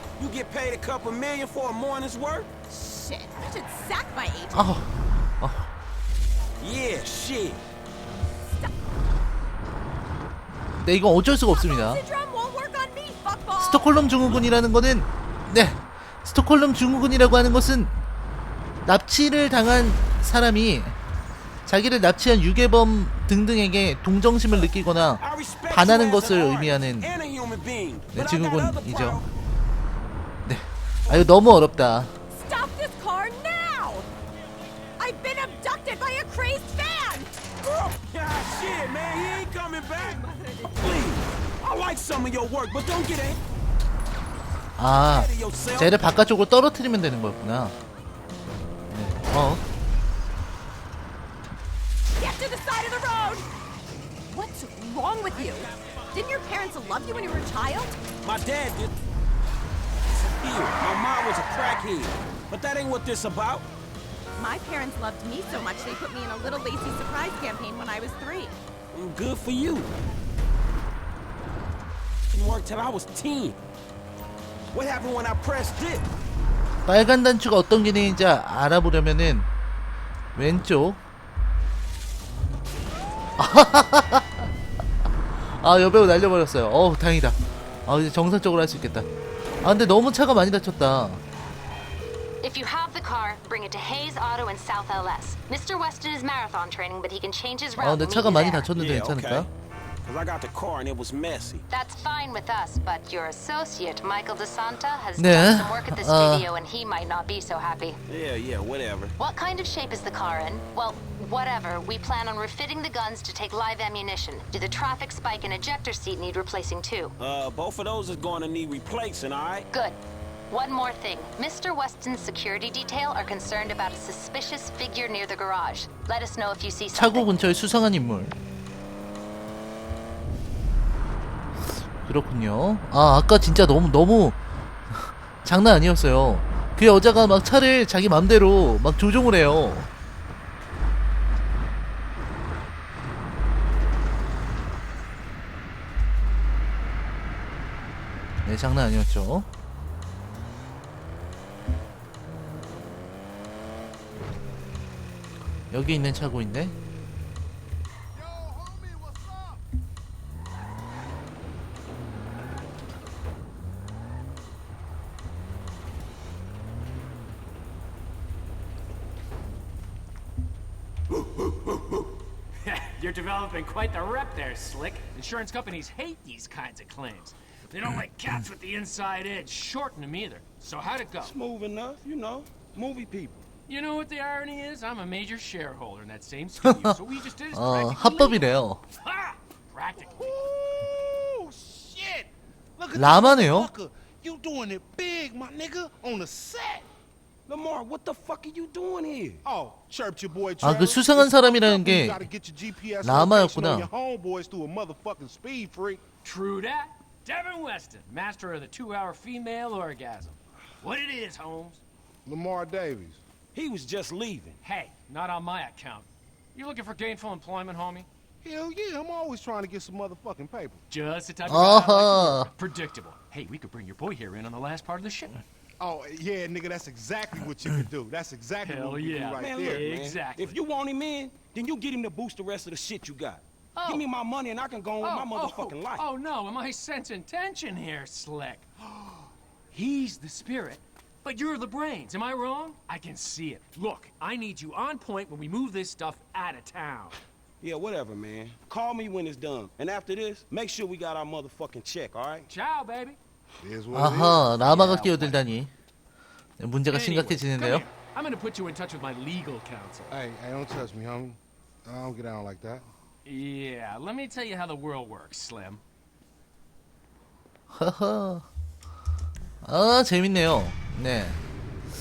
You get paid a couple million for a morning's work? Shit, I should sack my agent. 아, Yeah, shit. 네 이건 어쩔 수가 없습니다. 스톡홀름 증후군이라는 거는 네 스톡홀름 증후군이라고 하는 것은 납치를 당한 사람이 자기를 납치한 유괴범 등등에게 동정심을 느끼거나 반하는 것을 의미하는 and a human being. 네, 증후군이죠. 네. 아 이거 너무 어렵다. Shit, man, he ain't coming back. Please, I like some of your work, but don't get angry. 아, 쟤를 바깥쪽으로 떨어뜨리면 되는 거였구나. 어? Get to the side of the road. What's wrong with you? Didn't your parents love you when you were a child? My dad did. Here, my mom was a crackhead, but that ain't what this about. My parents loved me so much they put me in a Little Lacy surprise campaign when I was three. Mm, Good for you. Didn't work till I was 10. What happened when I pressed it? 빨간 단추가 어떤 기능인지 알아보려면은 왼쪽 아 여배우 날려버렸어요 어우 다행이다 아 이제 정상적으로 할 수 있겠다 아 근데 너무 차가 많이 다쳤다 If you have car, bring it to Hayes Auto in South LS. Mr. Weston is marathon training, but he can change his oh, route. 아, 차가 많이 다쳤는데 Yeah, okay. I got the car and it was messy. That's fine with us, but your associate, Michael DeSanta, has done some work at the uh. 아. and he might not be so happy. Yeah, yeah, whatever. What kind of shape is the car in? Well, whatever. We plan on refitting the guns to take live ammunition. Do the traffic spike and ejector seat need replacing too? Uh, both of those is going to need replacing, all right? Good. One more thing. Mr. Weston's security detail are concerned about a suspicious figure near the garage. Let us know if you see 차고 something. 근처에 수상한 인물 그렇군요 아 아까 진짜 너무 너무 장난 아니었어요 그 여자가 막 차를 자기 맘대로 막 조종을 해요 네 장난 아니었죠 여기 있는 차고 있네 You're developing quite the rep there, Slick. Insurance companies hate these kinds of claims. They don't like cats with the inside edge. Shorten them either. So how'd it go? Smooth enough, you know. Movie people. You know what the irony is? I'm a major shareholder in that same studio, so we just did this oh, 어, practically. 합법이네요. Ha! Practically. Ooh, shit! Look at this motherfucker. You doing it big, my nigga, on the set. Lamar, what the fuck are you doing here? Oh, chirped your boy. 아, 그 수상한 사람이라는 게 라마였구나. True that. Devin Weston, master of the two-hour female orgasm. What it is, Holmes? Lamar Davies, he was just leaving. Hey, not on my account. You looking for gainful employment, homie? Hell yeah, I'm always trying to get some motherfucking paper. Just the type of guy I like to Uh-huh. work with. Predictable. Hey, we could bring your boy here in on the last part of the shipment. Oh yeah, nigga, that's exactly what you could do. That's exactly Hell what you yeah. do right Man, there. look, man. Exactly. If you want him in, then you get him to boost the rest of the shit you got. Oh. Give me my money and I can go on with my motherfucking oh, life. Oh no, am I sensing tension here, Slick? He's the spirit, but you're the brains, am I wrong? I can see it. Look, I need you on point when we move this stuff out of town. Yeah, whatever, man. Call me when it's done. And after this, make sure we got our motherfucking check, all right? Ciao, baby. 아하, 나마가 끼어들다니. 문제가 심각해지는데요. I'm gonna put you in touch with my legal counsel. Hey, hey, don't touch me, homie. I don't get down like that. Yeah, let me tell you how the world works, Slim. 허허. 아 재밌네요. 네.